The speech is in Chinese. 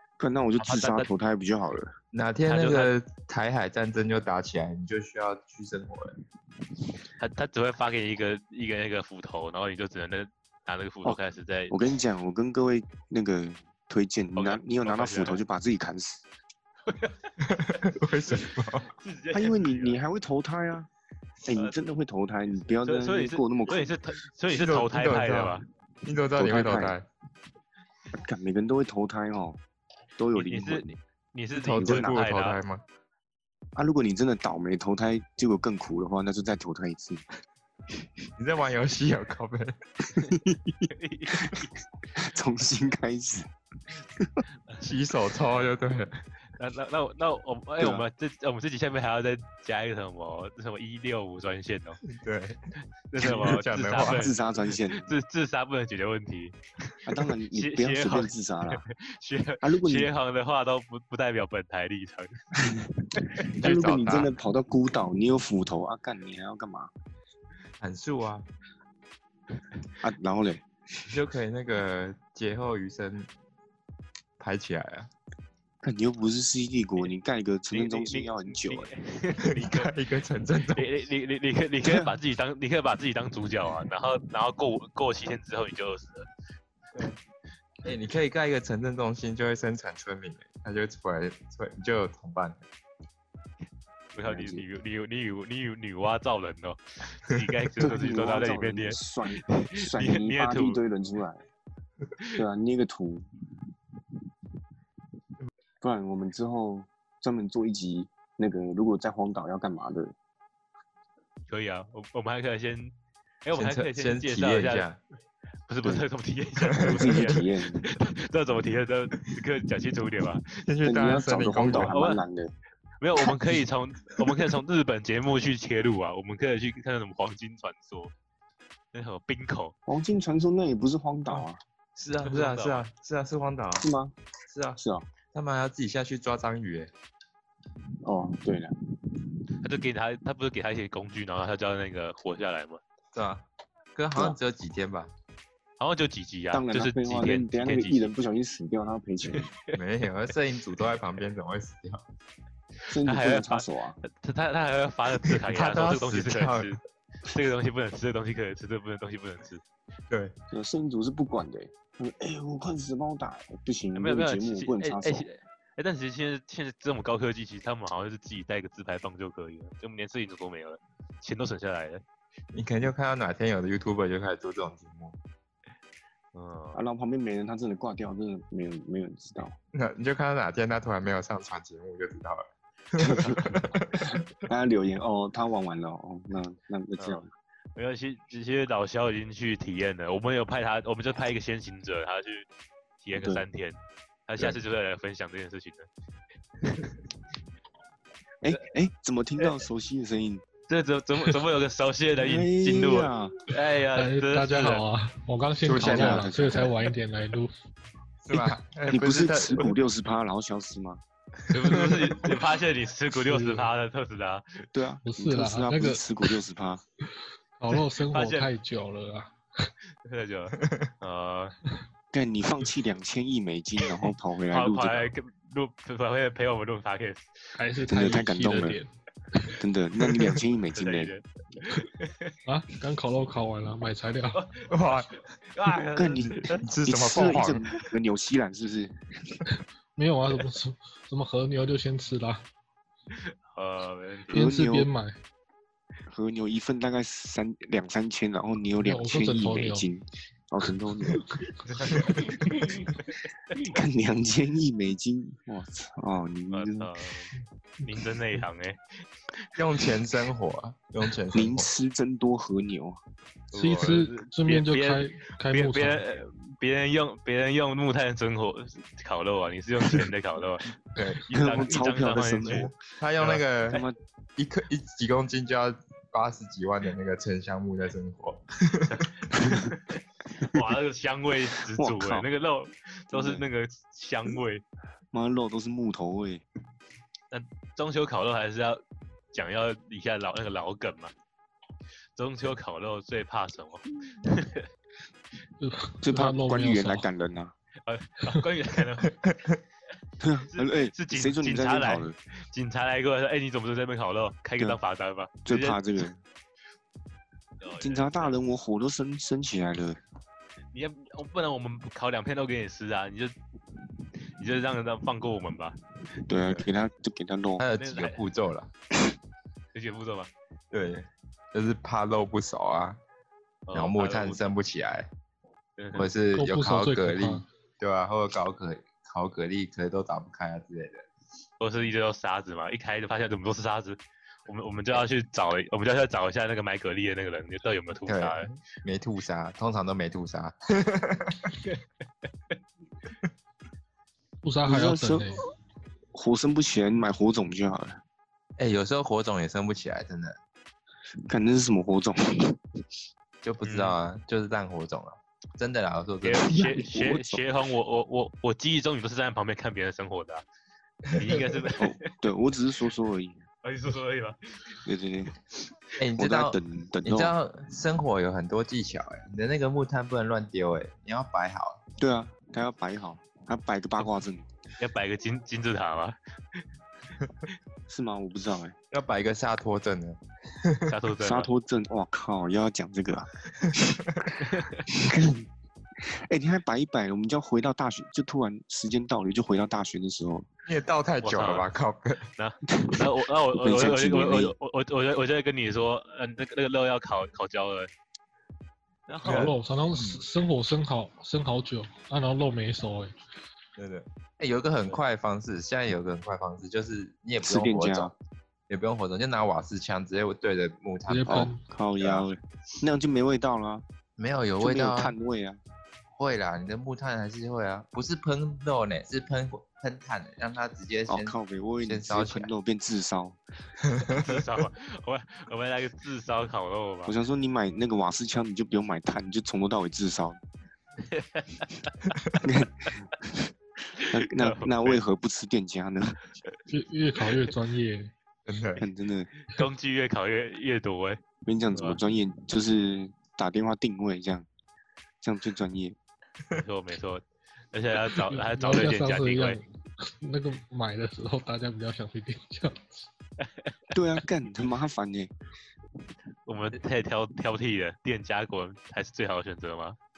看，那我就好吧自但杀但投胎不就好了？哪天他那就个台海战争就打起来，你就需要去生活 了。他他只会发给你一个一个那个斧头，然后你就只能那拿那个斧头哦开始在、我跟你讲，我跟各位那个推荐，你我拿感你有我拿到感觉斧头还就把自己砍死，为什 么？自己在啊，因为你你还会投胎啊。哎、你呃真的会投胎，你不要所以在那所以边你是过那么苦所以。你是投所以你是你懂投你胎懂派这的样吧？你怎么知道你会投投胎胎？干，每个人都会投胎哦，都有你灵是魂。你是投灵自魂部派投的啊、胎吗？啊，如果你真的倒霉投胎，结果更苦的话，那就再投胎一次。 你在玩游戏哦，靠背。重新开 始。洗手抽就对了。 那那那我那我们哎、对啊我们这我们这集下面还要再加一个什么什么一六五专线哦，对， 这是什么讲自人杀话不能自杀专线 自自杀不能解决问题，啊，当然你写不要写随好便自杀啦。学啊，如果你学行的话都不不代表本台立场。你那去如果找你他真的跑到孤岛，你有斧头啊，干你还要干嘛 砍树啊，啊？然后嘞，你就可以那个劫后余生拍起来啊。看你又不是世纪帝国，你盖一个城你镇中心要很久哎、你 你你看一个城镇 中你你你你你可以你可以把自己当你可以把自己当主角啊，然后然后过过七天之后你就死了。 哎、你可以盖一个城镇中心，就会生产村民了，他就会出来，出来你就有同伴了。我靠，了你解你你有你有你有女娲造人 哦，自己该做的自己都挖要在造里面人 捏。甩甩捏泥捏巴土一堆人出 来，对啊，捏个图，不然我们之后专门做一集那个，如果在荒岛要 干嘛的，可以啊，我我们还可以先，哎、我们还先可以测先介体绍验一一下，下，不是不是，怎么体验一下？怎么自己体的体验？验。这怎么体验？这可以讲清楚一点吧。先去对，你大要找安森个林荒公岛园还。我蛮难的。没有，我们可以从我们可以从日本节目去切入啊，我们可以去看什么黄金传说，那什么冰口，黄金传说那也不是荒岛啊，是啊，是啊，是啊，是啊，是荒岛啊，哦是吗？是啊，是啊，他们还要自己下去抓章鱼、欸，哦，对了，他就给他，他不是给他一些工具，然后他就要那个活下来嘛。是啊，可好像只有几天吧？好像就几集啊，当然就啦是废几话，那天，等几下那天个几艺集人不小心死掉，他要 赔钱，没有，摄影组都在旁边，怎么会死掉？所以你他不还要能插把手啊。他他他还会发个字卡给他他都说要这个东西死不能吃这个东西不能掉了，吃，这个东西可以吃，这个不能东西不能吃。对，有摄影组是不管的、欸，他说：“哎、我快死，帮我打。”不行，没有没有，这个其节目我实不能哎插手哎。其哎，但其实现在现在这么高科技，其实他们好像是自己带一个自拍棒就可以了，就连摄影组都没有了，钱都省下来了。你可能就看到哪天有的 YouTuber 就开始做这种节目，啊，嗯，然后旁边没人，他真的挂掉，真的没有没有人知道。那你就看到哪天他突然没有上传节目就知道了。大家留言哦，他玩完了哦，那那那这样，没关系，这些老肖已经去体验了，我们有派他，我们就派一个先行者，他去体验个对三天，他下次就会来分享这件事情了。哎、哎、怎么听到熟悉的声音？这怎怎么怎么有个熟悉的 人哎引进入了？呀哎呀，哎真，大家是的好啊！我刚先出考现到了了，所以才晚一点来录。是吧？哎你不是在持股六十趴然后消失吗？是不是不是你发现你持 股六十是趴的特斯拉？对啊，不你是啦特斯拉那不是个持股六十趴， 烤肉生发活现太久了啊！那就 呃，但你放弃两千亿美金，然后跑回来跑录跑这来个，跟录陪陪陪我们录 podcast，还是真的太太感气动了了点真的？那你两千亿美金 真呢的？有 点啊！刚烤肉烤完了，买材料。哇， 啊，干你你吃你什么吃了凤一凰整？个纽西兰是不是？没有啊，什么什什么和牛就先吃啦， 呃，没问边题吃和牛边买。和牛一份大概三两三千，然后你有没有两我说千枕亿头美牛金，哦，枕头牛， 看 两千亿美金，我操，你我这操，您真内行哎，用钱生活啊，用钱生您活。吃真多和牛，啊吃一吃，顺便就别开开别牧场别。人别人用别人用木炭生活烤肉啊，你是用钱在 烤肉啊，对，一张用一钞张票账在放进生去活，他用那他个妈一克一几公斤就要八十几万的那个沉香木在生活，哇，那个香味十 我足哎靠，嗯那个肉都是真的那个香味。妈肉都是木头味，中秋烤肉还是要讲要一下老那个老梗嘛。中秋烤肉最怕什么？就就最怕怕呃肉管没理有员少来赶人啊！呃，关于 对啊，是哎，是警谁准你警在察这边来烤的？警察来过来说，哎、你怎么在这边烤肉？开个对啊张罚单吧。最直接怕这个哦警察大人，我火都升升起来了，你要哦不然我们烤两片都给你吃啊，你就你就让让放过我们吧，对啊，给他就给他弄他，有几个步骤了。有些步骤吧。对，就是怕肉不熟啊，哦然后木炭，升不嗯起来，嗯或者是肉有不熟烤最蛤可蜊怕，。对啊，或者烤蛤烤蛤蜊壳都打不开啊之类的。都是一堆都沙子嘛，一开就发现怎么都是沙子，我们我们就要去找，我们就要去找一下那个买蛤蜊的那个人到底有没有吐对沙了。没吐沙，通常都没吐沙。不杀还要欸等呢、火生不起来，你买火种就好了。哎、有时候火种也升不起来，真的看那是什么火种？就不知道啊，就是烂火种啊，真的啦，我说真 学的。学我学懂学红，我我我我记忆中你都是站在旁边看别人生活的啊、你应该是哦对我只是说说而已。啊，你说说而已吧。对对对，哎、你我知在道等等你知候。道生火有很多技巧哎、你的那个木炭不能乱丢哎，你要摆好。对啊，他要摆好，他摆个八卦阵要摆个金金字塔吗？是吗？我不知道哎、要摆一个沙托阵呢，沙头镇沙吗，托阵，哇靠，又要讲这 个啊！哎、你还摆一摆，我们就要回到大学，就突然时间到了，就回到大学的时候。你也倒太我久了操吧，靠！ 然后我然后我我我跟我你讲几我年内我我我我我我就会跟你说，嗯，那个那个肉要烤烤焦了。然后烤肉常常生生火生好生好久，啊，然后肉没熟哎、对的。哎、有一个很快的方式，现在有一个很快的方式，就是你也不吃用店火家种，也不用火种，就拿瓦斯枪直接对着木炭直接喷。爆哦，靠腰、欸，那样就没味道了啊、没有啊有就味没有道、啊，碳味啊。会啦，你的木炭还是会啊，不是喷肉呢，是喷火喷炭呢，让它直接哦先。靠北，我以为先你直烧接起喷来肉变自烧。自烧吧， 我们我们来个自烧烤肉吧我。想说，你买那个瓦斯枪，你就不用买炭，你就从头到尾自 烧。那 啊那那为何不吃店家呢？ 越越烤越专业、欸真的，看真的，工具越烤越越多哎、我跟你讲，怎么对啊专业就是打电话定位这样，这样最专业。没错没错，而且还要找还要嗯然找后对像店上家次一定样位，，那个买的时候大家比较想去店 家，对啊，干很麻烦呢。我们太挑挑剔了，店家果然还是最好的选择吗？